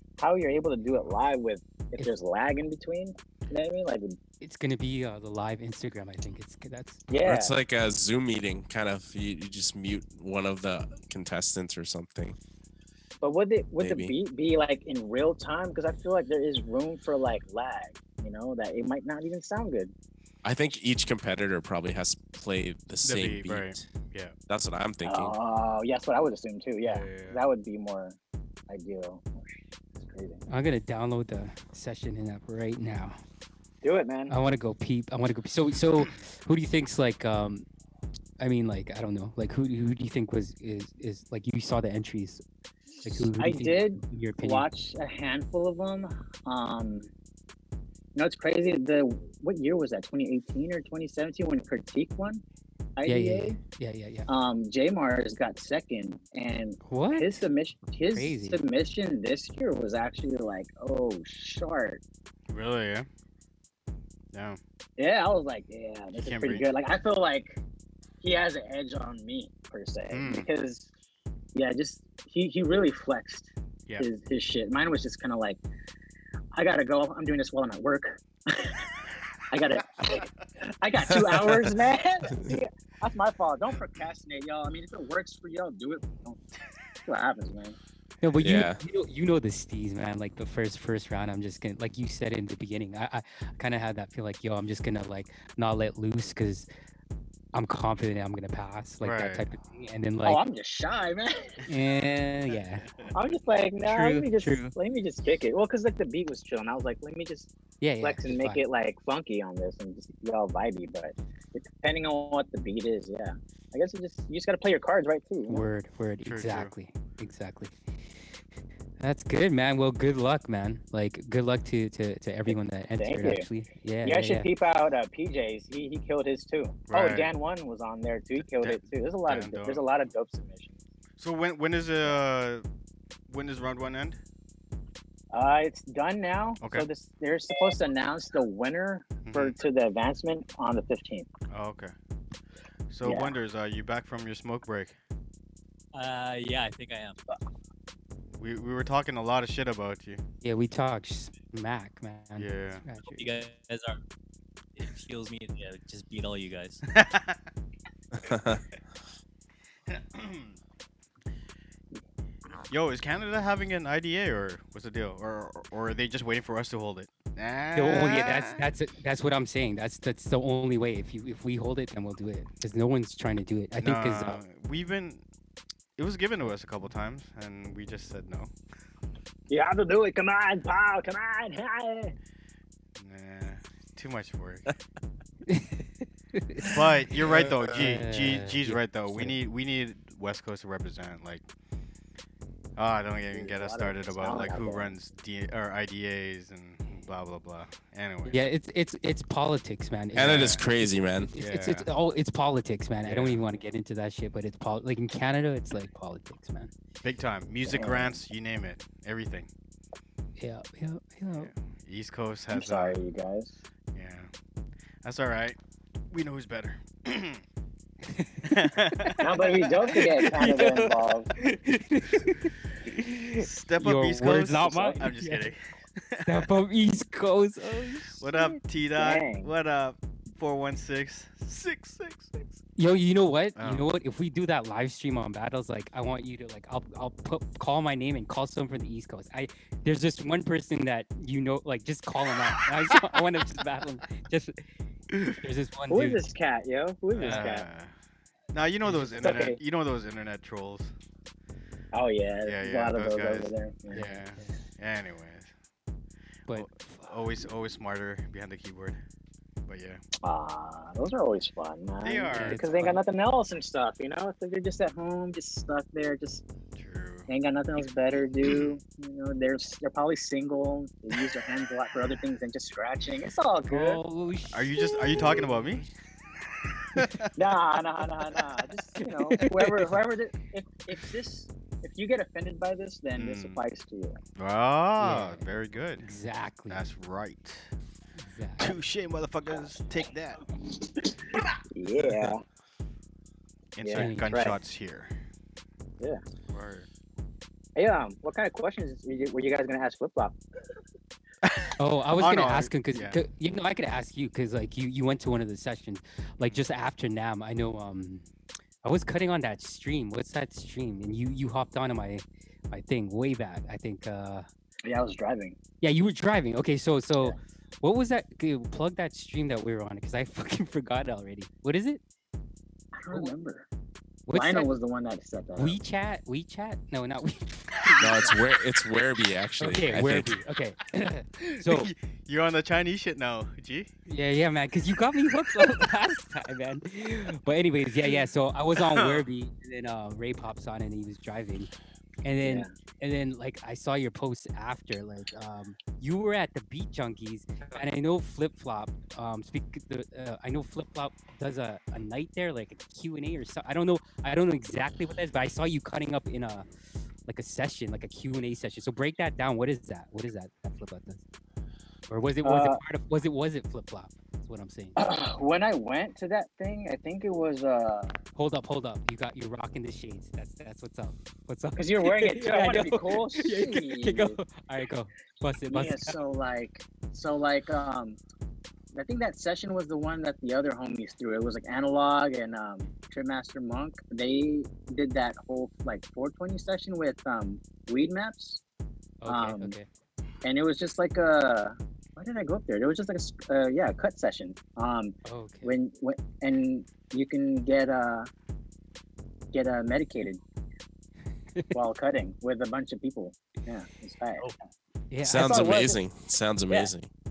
how you're able to do it live with if It's- there's lag in between. You know what I mean? Like It's gonna be uh, the live Instagram. I think it's that's Or yeah, It's like a Zoom meeting, kind of. You, you just mute one of the contestants or something. but would it would the maybe. beat be like in real time? Because I feel like there is room for like lag. You know that it might not even sound good. I think each competitor probably has to play the, same beat, beat. right. Yeah. That's what I'm thinking. Oh, yeah, that's what I would assume too. Yeah, Yeah, yeah, that would be more ideal. It's crazy. I'm gonna download the session in app right now. Do it, man. I want to go peep. I want to go. So so, who do you think's like um, I mean like I don't know like who who do you think was is is like you saw the entries? Like who, who do I you think, did in your opinion? watch a handful of them. Um, you know, it's crazy. The what year was that? 2018 or 2017 when Critique won? IDA. yeah, yeah, yeah, yeah, yeah, yeah. Um, J Mars got second, and What? his submission, his Crazy. submission this year was actually like, oh, short. Really? Yeah. Yeah. Yeah, I was like, yeah, this is Can't pretty breathe. good. Like, I feel like he has an edge on me per se Mm. because, yeah, just he he really flexed Yeah. his his shit. Mine was just kind of like, I gotta go. I'm doing this while I'm at work. I gotta. I got two hours, man. Yeah, That's my fault. Don't procrastinate, y'all. I mean, if it works for y'all, do it. Don't. That's what happens, man. No, but you- Yeah. you, know, you know the steez, man. Like the first first round, I'm just gonna like you said in the beginning. I, I kind of had that feel like, yo, I'm just gonna like not let loose because I'm confident I'm gonna pass, like Right. that type of thing. And then like, oh, I'm just shy, man. eh, yeah, I'm just like, nah. True, let me just true. let me just kick it. Well, cause like the beat was chill, and I was like, let me just yeah, yeah, flex and it's make fine. it like funky on this and just be all vibey. But depending on what the beat is, yeah, I guess you just you just gotta play your cards right too. you know? word word True, true. exactly exactly. That's good, man. Well, good luck, man. Like, good luck to to, to everyone that Thank entered. you. Actually, yeah, you yeah, guys should yeah. peep out uh, PJ's. He, he killed his too. Right. Oh, Dan One was on there too. He killed Dan- it too. There's a lot Dan of Doe. there's a lot of dope submissions. So when when is uh when does round one end? Uh, it's done now. Okay. Mm-hmm. So this they're supposed to announce the winner for to the advancement on the 15th. Oh, okay. So Yeah. wonders, are you back from your smoke break? Uh, yeah, I think I am. We we were talking a lot of shit about you. Yeah, we talked smack, man. Yeah. Scratch it. You guys are. It feels me to just beat all you guys. Yo, is Canada having an IDA or what's the deal? Or or are they just waiting for us to hold it? Yeah, Oh yeah, that's Ah. that's it. that's what I'm saying. That's that's the only way. If you if we hold it, then we'll do it. Because no one's trying to do it. I think uh, because Nah, we've been. It was given to us a couple times, and we just said no. You have to do it. Come on, pal. Come on. Hey. Nah, too much work. But you're right though. G G Uh, G's yeah, right though. We sure. need we need West Coast to represent. Like, ah, don't even get us started about like who runs D or IDAs and blah blah blah. Anyway. yeah, it's it's it's politics, man. It's- Canada's crazy, man. It's, it's it's all it's politics, man. I don't even want to get into that shit, but it's pol- like in Canada, it's like politics, man. Big time. Music Damn. grants, you name it, everything. Yeah, yeah, yeah. East Coast has. I'm uh, sorry, you guys. yeah, that's all right. We know who's better. No, but we don't get Canada involved. Step up, Your East words, Coast. not mine. I'm just Yeah. kidding. That from East Coast. Oh, What shit. up, T Dot? Dang. What up, 416 666? Yo, you know what? Oh. You know what? If we do that live stream on battles, like I want you to like I'll I'll put call my name and call someone from the East Coast. I there's just one person that you know, like just call him out. I, just, I want to just battle him. Just there's this one Who is dude. this cat, yo? Who is this cat? Uh, Now you know those internet, okay. you know those internet trolls. Oh yeah, yeah, there's yeah, a lot of those those guys. over there. Yeah. Anyways, But always, always smarter behind the keyboard. But yeah, Ah, those are always fun, man. They are. because they ain't got nothing else and stuff. You know, It's like they're just at home, just stuck there, just true. They ain't got nothing else better to do. You know, they're they're probably single. They use their hands a lot for other things than just scratching. It's all good. oh, Are you just, are you talking about me? Nah, nah, nah, nah. Just you know, whoever whoever the, if if this if you get offended by this, then this Mm. applies to you. Ah, Yeah. very good. exactly? That's right. exactly. Touche, motherfuckers. Take that. Yeah. Insert Yeah. gunshots here. Yeah. Word. Hey, um, what kind of questions were you, were you guys gonna ask Flip Flop? Oh, I was Oh, gonna no, ask him because yeah. you know I could ask you because like you you went to one of the sessions like just after Nam. I know um I was cutting on that stream. What's that stream? And you you hopped onto my my thing way back. I think uh Yeah, I was driving. yeah you were driving. Okay, so so what was that? okay, Plug that stream that we were on because I fucking forgot already. What is it? I don't remember. What's Lionel that? was the one that set uh, that. up. WeChat? WeChat? No, not we. No, it's where it's Werribee actually. Okay, I where think. okay. So- you're on the Chinese shit now, G. Yeah, yeah, man, because you got me hooked up last time, man. But anyways, yeah, yeah. So I was on Werby, and then uh, Ray pops on, and he was driving, and then and then like I saw your post after, like um, you were at the Beat Junkies, and I know Flip Flop. Um, speak the uh, I know Flip Flop does a, a night there, like a Q and A or something. I don't know, I don't know exactly what that is, but I saw you cutting up in a like a session, like a Q and A session. So break that down. What is that? What is that that Flip Flop does? Or was it was it Uh, part of was it was it Flip Flop? That's what I'm saying. when I went to that thing, I think it was uh, Hold up, hold up. You got you're rocking the shades. That's that's what's up. What's up? because you're wearing it too. Yeah, I want to be know. cool. Yeah, okay, okay, go. Jeez. All right, go. Bust it, bust yeah, it. so like, so like, um, I think that session was the one that the other homies threw. It was like Analog and um, Tripmaster Monk. They did that whole like 420 session with um, Weed Maps, Okay, um, okay. and it was just like a. Why did I go up there? It was just like a s- uh, yeah a cut session. Um, Okay. when when and you can get uh get uh medicated while cutting with a bunch of people. Yeah, it's fire. Oh. yeah, I, Sounds thought it was- amazing. Sounds amazing.